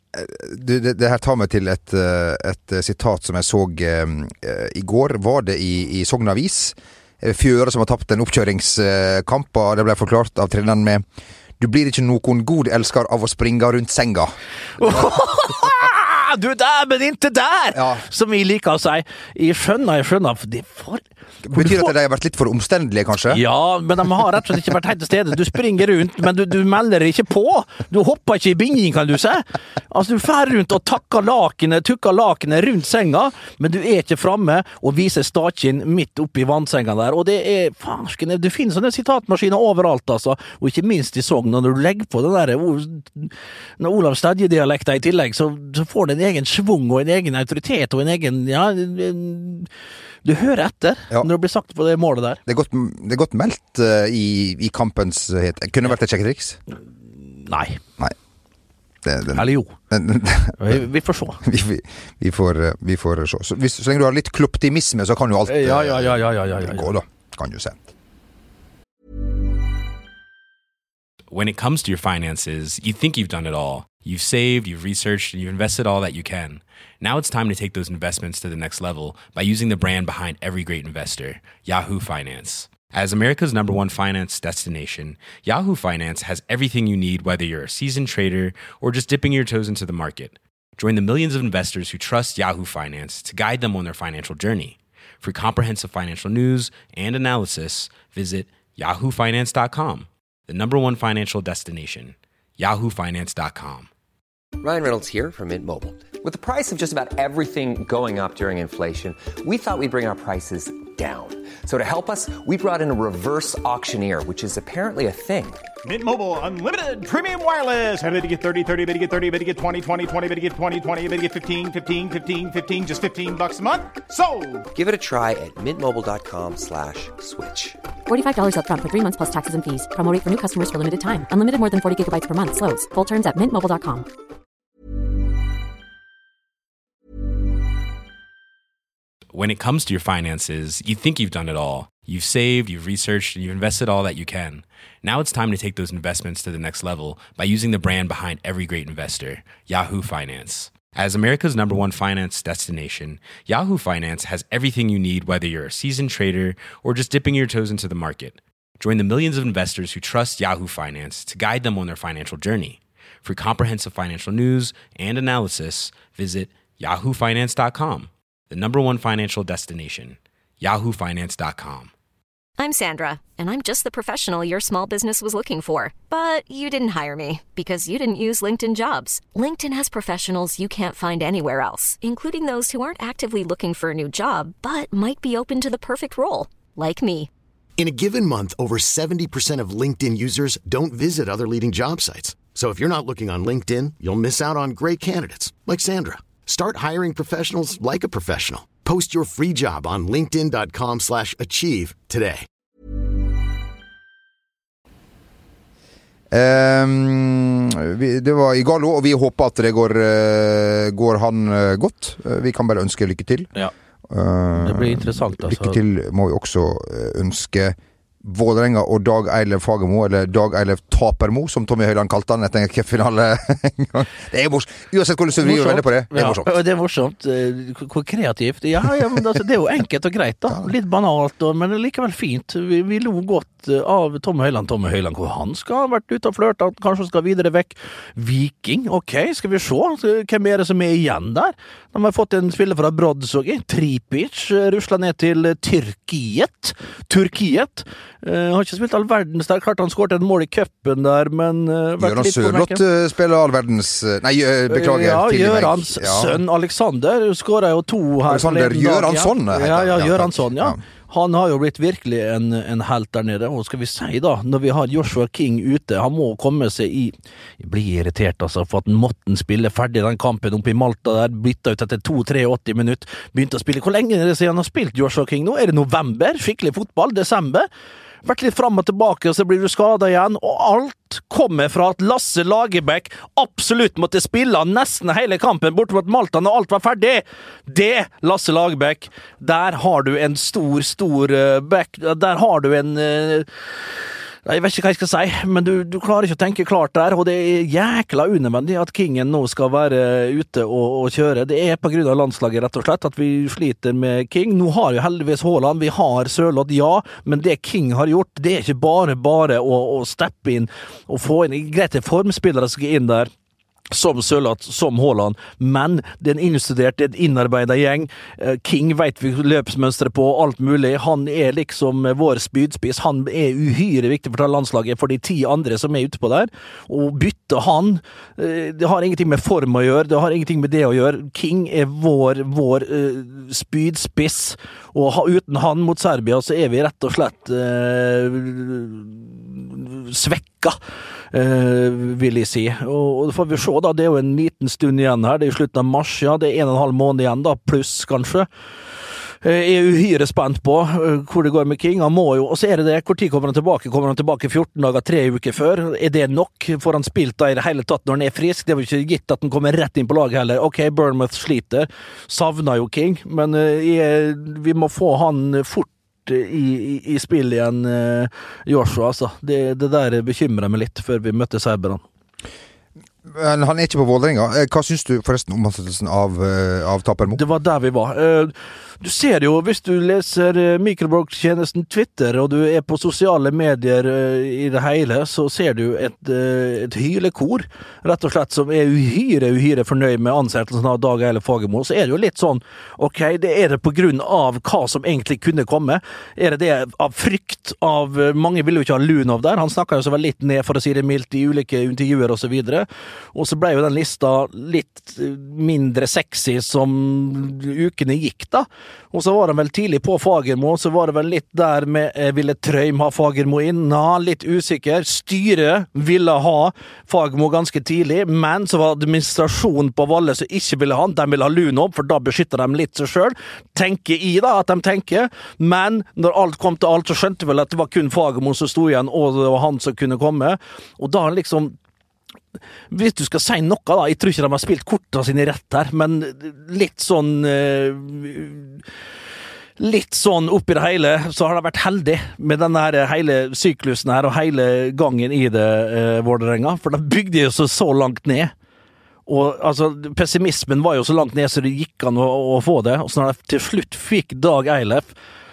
Du, det, det her tar meg til et, eh, et eh, sitat som jeg så eh, i går. Var det i, i Sogn Avis? Eh, Fjøre som har tapt en oppkjøringskamp, og det ble forklart av treneren med Du blir ikke noen god elsker av å springe rundt senga. du der, men ikke der! Ja. Som vi liker å si. Jeg skjønner, jeg skjønner. for Det er for... Betyr det at de har vært litt for omstendelige, kanskje? Ja, men de har rett og slett ikke vært helt til stede. Du springer rundt, men du, du melder ikke på. Du hopper ikke i bingen, kan du si. Altså, du fer rundt og takker lakenet, tukker lakenet rundt senga, men du er ikke framme og viser stakjen midt oppi vannsenga der. Og det er farsken, det finnes sånne sitatmaskiner overalt, altså. Og ikke minst i Sogn. Når du legger på den der Når Olav Stedje-dialekta i tillegg, så, så får det en egen schwung og en egen autoritet og en egen Ja, du hører etter Ja. når det blir sagt på det målet der. Det er godt, det er godt meldt uh, i, i kampens het. Kunne det vært et sjekketriks? Nei. Nei. Det, det, Eller jo. Vi, vi får se. vi, vi, vi, får, eh, vi får se. Så, hvis, så lenge du har litt kloptimisme, så kan jo alt Ja, eh, ja, ja, ja, ja, ja, ja. gå, da. Kan du se. When it comes to your finances, you think you've done it all. You've saved, you've researched, and you've invested all that you can. Now it's time to take those investments to the next level by using the brand behind every great investor, Yahoo Finance. As America's number one finance destination, Yahoo Finance has everything you need, whether you're a seasoned trader or just dipping your toes into the market. Join the millions of investors who trust Yahoo Finance to guide them on their financial journey. For comprehensive financial news and analysis, visit yahoofinance.com, the number one financial destination, yahoofinance.com. Ryan Reynolds here from Mint Mobile. With the price of just about everything going up during inflation, we thought we'd bring our prices down. So to help us, we brought in a reverse auctioneer, which is apparently a thing. Mint Mobile unlimited premium wireless. Ready to get 30, 30, bit to get 30, bit to get 20, 20, 20, bit to get 20, 20, bit to get 15, 15, 15, 15 just 15 bucks a month. So, Give it a try at mintmobile.com slash switch. $45 upfront for three months plus taxes and fees. Promo rate for new customers for limited time. Unlimited more than 40 gigabytes per month. Slows. Full terms at mintmobile.com. When it comes to your finances, you think you've done it all. You've saved, you've researched, and you've invested all that you can. Now it's time to take those investments to the next level by using the brand behind every great investor, Yahoo Finance. As America's number one finance destination, Yahoo Finance has everything you need, whether you're a seasoned trader or just dipping your toes into the market. Join the millions of investors who trust Yahoo Finance to guide them on their financial journey. For comprehensive financial news and analysis, visit yahoofinance.com, the number one financial destination, yahoofinance.com. I'm Sandra, and I'm just the professional your small business was looking for. But you didn't hire me because you didn't use LinkedIn jobs. LinkedIn has professionals you can't find anywhere else, including those who aren't actively looking for a new job but might be open to the perfect role, like me. In a given month, over 70% of LinkedIn users don't visit other leading job sites. So if you're not looking on LinkedIn, you'll miss out on great candidates like Sandra. Start hiring professionals like a professional. Post your free job on linkedin.com/achieve slash achieve today. Um, vi, det var Igalo, og vi håper at det går, eh, går han eh, godt. Eh, vi kan bare ønske lykke til. Ja. Det blir interessant, altså. Lykke til må vi også ønske Vålerenga og Dag Eilev Fagermo, eller Dag Eilev Tapermo, som Tommy Høiland kalte han etter en cupfinale en gang. Det er morsomt. Uansett hvordan du vrir og på det, det er Ja, morsomt. det er morsomt. Eh, Hvor kreativt. Ja, ja men altså, det er jo enkelt og greit, da. Litt banalt, men likevel fint. Vi, vi lo godt eh, av Tom Høiland. Tom Høiland, hvor han skal ha vært ute og flørta, kanskje skal videre vekk. Viking, ok, skal vi se. Hvem er det som er igjen der? De har fått en spiller fra Brodsog. Tripic eh, rusla ned til Tyrkiet. Turkiet. Uh, har ikke spilt all verdens der. Klart han skåret et mål i cupen der, men uh, litt Sørloth eh, spiller all verdens eh, Nei, eh, beklager. Ja. Gjørans Ja. sønn Alexander skåra jo to her. Alexander Gjøransson, ja. heter Ja, han. ja, Ja, Gjøransson, ja. Ja. Han har jo blitt virkelig en, en helt der nede. Og skal vi si, da, når vi har Joshua King ute Han må komme seg i Jeg blir irritert, altså, for at han måtte spille ferdig den kampen oppe i Malta der. Bytta ut etter 2-83 minutter. Begynte å spille. Hvor lenge er det siden han har spilt Joshua King nå? Er det november? Skikkelig fotball? Desember? Vært litt fram og tilbake, og så blir du skada igjen. Og alt kommer fra at Lasse Lagerbäck absolutt måtte spille nesten hele kampen borte mot Malta når alt var ferdig. Det, Lasse Lagerbäck, der har du en stor, stor eh, back Der har du en eh, jeg vet ikke hva jeg skal si, men du, du klarer ikke å tenke klart der, og det er jækla unødvendig at Kingen nå skal være ute og, og kjøre. Det er på grunn av landslaget, rett og slett, at vi sliter med King. Nå har jo heldigvis Haaland, vi har Sørloth, ja, men det King har gjort, det er ikke bare bare å, å steppe inn og få inn Greit, det er formspillere som skal inn der som Sørloth, som Haaland, men det er en innstudert, det er en innarbeida gjeng. Eh, King vet vi løpsmønsteret på, alt mulig. Han er liksom eh, vår spydspiss. Han er uhyre viktig for landslaget for de ti andre som er utpå der. Å bytte han, eh, det har ingenting med form å gjøre, det har ingenting med det å gjøre. King er vår, vår spydspiss, og uten han mot Serbia så er vi rett og slett svekka, eh, vil jeg si. Og, og får vi se, da. Det er jo en liten stund igjen her. Det er jo slutten av mars, ja. Det er en og en halv måned igjen, da. Pluss, kanskje. Eh, Jeg er uhyre spent på eh, hvor det går med King. Han må jo, Og så er det det, tid kommer han tilbake? Kommer han tilbake 14 dager, tre uker før? Er det nok? Får han spilt da i det hele tatt når han er frisk? Det er jo ikke gitt at han kommer rett inn på laget heller. Ok, Bournemouth sliter. Savner jo King, men eh, jeg, vi må få han fort i, i, i spill igjen, eh, Joshua, altså. Det, det der bekymrer meg litt, før vi møtte serberne. Men han er ikke på Vålerenga. Eh, Hva syns du forresten om ansettelsen av, eh, av Tapermo? Det var der vi var. Eh, Du ser jo, hvis du leser eh, mikrobloggtjenesten Twitter, og du er på sosiale medier eh, i det hele, så ser du et, eh, et hylekor, rett og slett, som er uhyre, uhyre fornøyd med ansettelsen av Dag Eile Fagermo. Så er det jo litt sånn, ok, det er det på grunn av hva som egentlig kunne komme. Er det det av frykt av Mange ville jo ikke ha Lunov der, han snakka jo så vel litt ned, for å si det mildt, i ulike intervjuer og så. Og så ble jo den lista litt mindre sexy som ukene gikk, da. Og så var han vel tidlig på Fagermo, så var det vel litt der med eh, Ville Trøim ha Fagermo inn? Nei, litt usikker. Styret ville ha Fagermo ganske tidlig, men så var administrasjonen på Valle som ikke ville ha han. De ville ha Lunov, for da beskytter de litt seg sjøl. Tenker i da at de tenker, men når alt kom til alt, så skjønte vel at det var kun Fagermo som sto igjen, og det var han som kunne komme. Og da liksom hvis du skal si noe, da Jeg tror ikke de har spilt kortene sine rett her, men litt sånn eh, Litt sånn oppi det hele, så har de vært heldig med denne her hele syklusen her og hele gangen i det, eh, Vålerenga. For de bygde jo så, så langt ned. Og altså, pessimismen var jo så langt ned så det gikk an å, å få det. Og så når de til slutt fikk Dag Eilef,